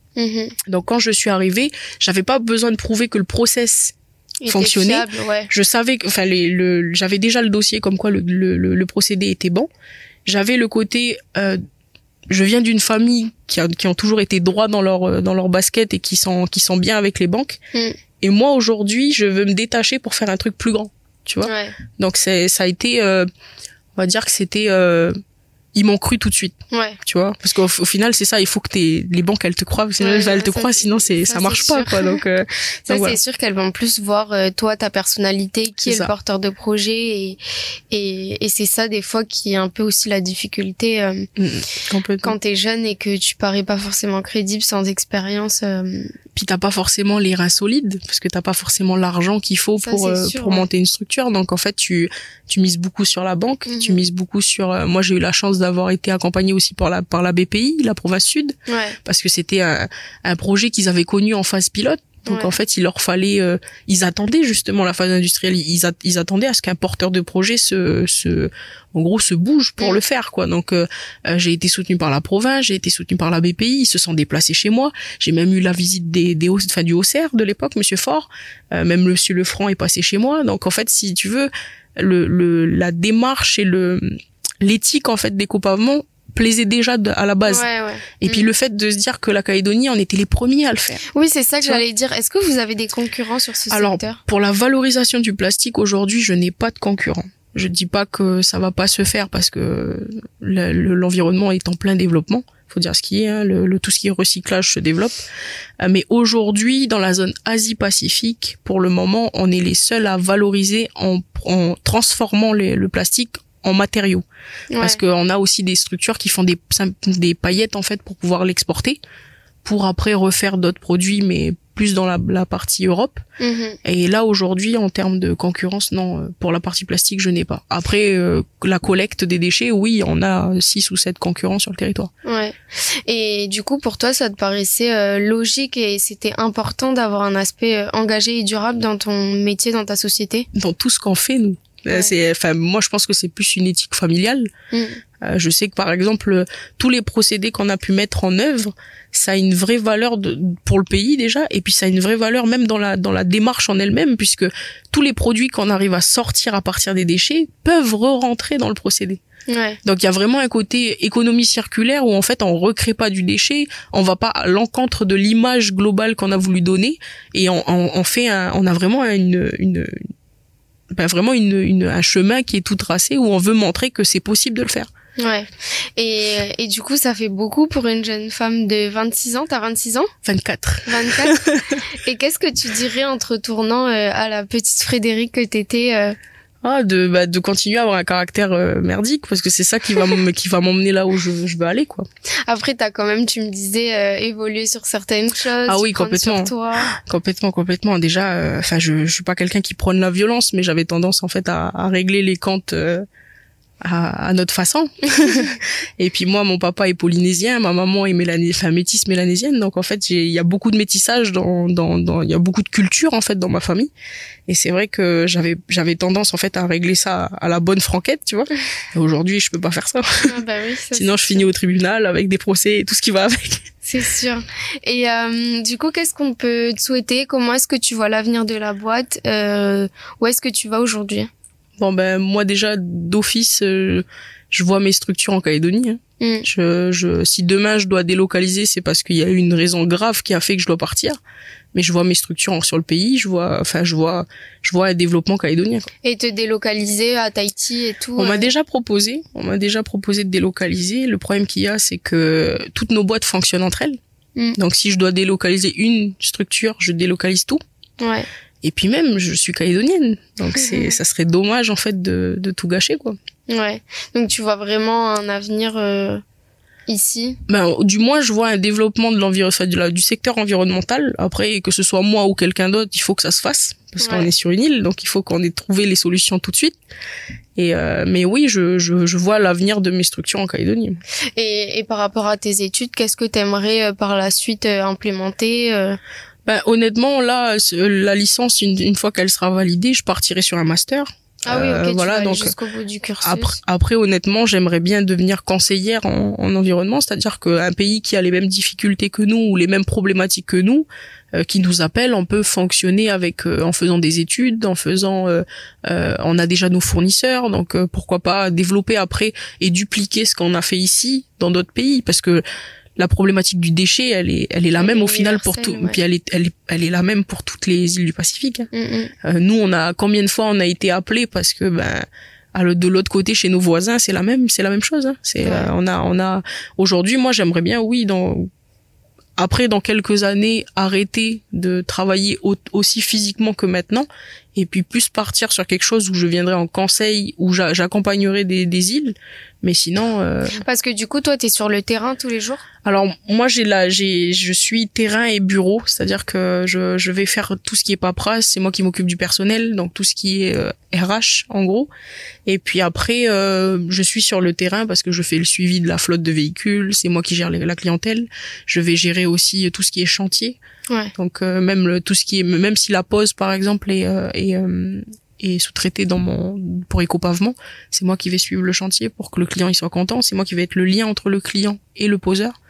Mhm. donc quand je suis arrivée j'avais pas besoin de prouver que le process Fonctionner. ouais. je savais que enfin les, le j'avais déjà le dossier comme quoi le, le, le, le procédé était bon j'avais le côté euh, je viens d'une famille qui, a, qui ont toujours été droits dans leur euh, dans leur basket et qui sont qui sont bien avec les banques Mm. et moi aujourd'hui je veux me détacher pour faire un truc plus grand tu vois Ouais. donc c'est ça a été euh, on va dire que c'était euh, ils m'ont cru tout de suite Ouais. tu vois parce qu'au au final c'est ça il faut que t'aies- les banques elles te croient sinon Ouais, elles te ça, croient sinon c'est ça, ça marche pas sûr. quoi donc, euh, Ça, voilà. c'est sûr qu'elles vont plus voir euh, toi, ta personnalité, qui est le porteur de projet. Et, et, et c'est ça, des fois, qui est un peu aussi la difficulté euh, Mm, mm, complètement quand t'es jeune et que tu parais pas forcément crédible sans expérience. euh, puis t'as pas forcément les reins solides parce que t'as pas forcément l'argent qu'il faut Ça, pour euh, sûr, pour ouais. monter une structure donc en fait tu tu mises beaucoup sur la banque Mhm. tu mises beaucoup sur euh, moi j'ai eu la chance d'avoir été accompagné aussi par la par la BPI la province sud ouais. parce que c'était un un projet qu'ils avaient connu en phase pilote donc Ouais. en fait il leur fallait euh, ils attendaient justement la phase industrielle ils, a- ils attendaient à ce qu'un porteur de projet se se en gros se bouge pour le faire quoi donc euh, euh, j'ai été soutenu par la province j'ai été soutenu par la BPI ils se sont déplacés chez moi j'ai même eu la visite des, des enfin, du HCR de l'époque, Monsieur Fort. Euh, même Monsieur Lefranc est passé chez moi. Donc en fait, si tu veux, le, le la démarche et le l'éthique en fait des copavements plaisait déjà à la base. Ouais, ouais. Et puis Mm. le fait de se dire que la Calédonie, on était les premiers à le faire. Oui, c'est ça que j'allais dire. Est-ce que vous avez des concurrents sur ce Alors, secteur? Pour la valorisation du plastique, aujourd'hui, je n'ai pas de concurrent. Je dis pas que ça va pas se faire parce que le- le- l'environnement est en plein développement. Faut dire ce qui est, hein, le, le- tout ce qui est recyclage se développe. Euh, mais aujourd'hui, dans la zone Asie-Pacifique, pour le moment, on est les seuls à valoriser en, en transformant les- le plastique en matériaux. Parce Ouais. qu'on a aussi des structures qui font des, des paillettes en fait pour pouvoir l'exporter, pour après refaire d'autres produits, mais plus dans la, la partie Europe. Mhm. Et là aujourd'hui, en termes de concurrence, non, euh, pour la partie plastique, je n'ai pas. Après, euh, la collecte des déchets, oui, on a six ou sept concurrents sur le territoire. Ouais. Et du coup, pour toi, ça te paraissait euh, logique et c'était important d'avoir un aspect engagé et durable dans ton métier, dans ta société? Dans tout ce qu'on fait, nous. Euh, Ouais. C'est, enfin, moi, je pense que c'est plus une éthique familiale. Mm. Euh, je sais que par exemple, euh, tous les procédés qu'on a pu mettre en œuvre, ça a une vraie valeur de, pour le pays déjà, et puis ça a une vraie valeur même dans la dans la démarche en elle-même, puisque tous les produits qu'on arrive à sortir à partir des déchets peuvent re-rentrer dans le procédé. Ouais. Donc il y a vraiment un côté économie circulaire où en fait on recrée pas du déchet, on va pas à l'encontre de l'image globale qu'on a voulu donner et on, on, on fait un, on a vraiment une, une ben vraiment une, une, un chemin qui est tout tracé où on veut montrer que c'est possible de le faire. Ouais. Et, et du coup, ça fait beaucoup pour une jeune femme de 26 ans. T'as 26 ans? 24. 24 Et qu'est-ce que tu dirais en te retournant euh, à la petite Frédéric que t'étais euh, Ah, de, bah, de continuer à avoir un caractère euh, merdique parce que c'est ça qui va qui va m'emmener là où je, je veux aller quoi. Après, t'as quand même, tu me disais, euh, évolué sur certaines choses. Ah oui, complètement. Toi. Complètement, complètement. Déjà, euh, enfin, je, je suis pas quelqu'un qui prône la violence, mais j'avais tendance en fait à, à régler les comptes euh, à, à notre façon. et puis moi, mon papa est polynésien, ma maman est enfin, métisse mélanésienne, donc en fait, il y a beaucoup de métissage dans, dans, dans, il y a beaucoup de culture en fait dans ma famille. Et c'est vrai que j'avais, j'avais tendance en fait à régler ça à la bonne franquette, tu vois. Et aujourd'hui, je peux pas faire ça. Ah bah oui, ça, Sinon, je finis au tribunal avec des procès et tout ce qui va avec. C'est sûr. Et euh, du coup, qu'est-ce qu'on peut te souhaiter? Comment est-ce que tu vois l'avenir de la boîte? Euh, Où est-ce que tu vas aujourd'hui? Bon ben moi déjà d'office, euh, je vois mes structures en Calédonie. hein. Mm. Je, je, si demain je dois délocaliser, c'est parce qu'il y a eu une raison grave qui a fait que je dois partir. Mais je vois mes structures sur le pays, je vois, enfin je vois, je vois un développement calédonien. quoi. Et te délocaliser à Tahiti et tout On m'a euh, déjà proposé, on m'a déjà proposé de délocaliser. Le problème qu'il y a, c'est que toutes nos boîtes fonctionnent entre elles. Mm. Donc si je dois délocaliser une structure, je délocalise tout. Ouais. Et puis même, je suis calédonienne, donc c'est, ça serait dommage en fait de, de tout gâcher quoi. Ouais. Donc tu vois vraiment un avenir euh, ici? Ben, du moins je vois un développement de l'environnement du secteur environnemental après que ce soit moi ou quelqu'un d'autre il faut que ça se fasse parce qu'on est sur une île donc il faut qu'on ait trouvé les solutions tout de suite et euh, mais oui je, je, je vois l'avenir de mes structures en Calédonie et, et par rapport à tes études qu'est-ce que tu aimerais euh, par la suite euh, implémenter euh? Ben, honnêtement là la licence une, une fois qu'elle sera validée je partirai sur un master ah oui, ok, voilà, donc jusqu'au bout du cursus. Après, après honnêtement, j'aimerais bien devenir conseillère en, en environnement, c'est-à-dire qu'un pays qui a les mêmes difficultés que nous ou les mêmes problématiques que nous, euh, qui nous appelle, on peut fonctionner avec euh, en faisant des études, en faisant, euh, on a déjà nos fournisseurs, donc pourquoi pas développer après et dupliquer ce qu'on a fait ici dans d'autres pays, parce que la problématique du déchet, elle est, elle est la même au final pour tout. Puis elle est, elle est, elle est la même pour toutes les îles du Pacifique. Hein. Mm, mm. Euh, nous, on a combien de fois on a été appelés parce que ben de l'autre côté chez nos voisins, c'est la même, c'est la même chose. Hein. C'est, euh, on a, on a. Aujourd'hui, moi, j'aimerais bien, oui, dans après dans quelques années arrêter de travailler aussi physiquement que maintenant et puis plus partir sur quelque chose où je viendrai en conseil où j'accompagnerai des, des îles mais sinon euh... parce que du coup toi tu es sur le terrain tous les jours alors moi j'ai là j'ai je suis terrain et bureau. C'est-à-dire que je, je vais faire tout ce qui est paperasse. C'est moi qui m'occupe du personnel donc tout ce qui est euh, RH en gros. Et puis après euh, je suis sur le terrain parce que je fais le suivi de la flotte de véhicules. C'est moi qui gère la clientèle. Je vais gérer aussi tout ce qui est chantier. Ouais. Donc euh, même le, tout ce qui est même si la pose par exemple est, euh, est, euh, est sous-traité dans mon pour éco-pavement, c'est moi qui vais suivre le chantier pour que le client il soit content, c'est moi qui vais être le lien entre le client et le poseur.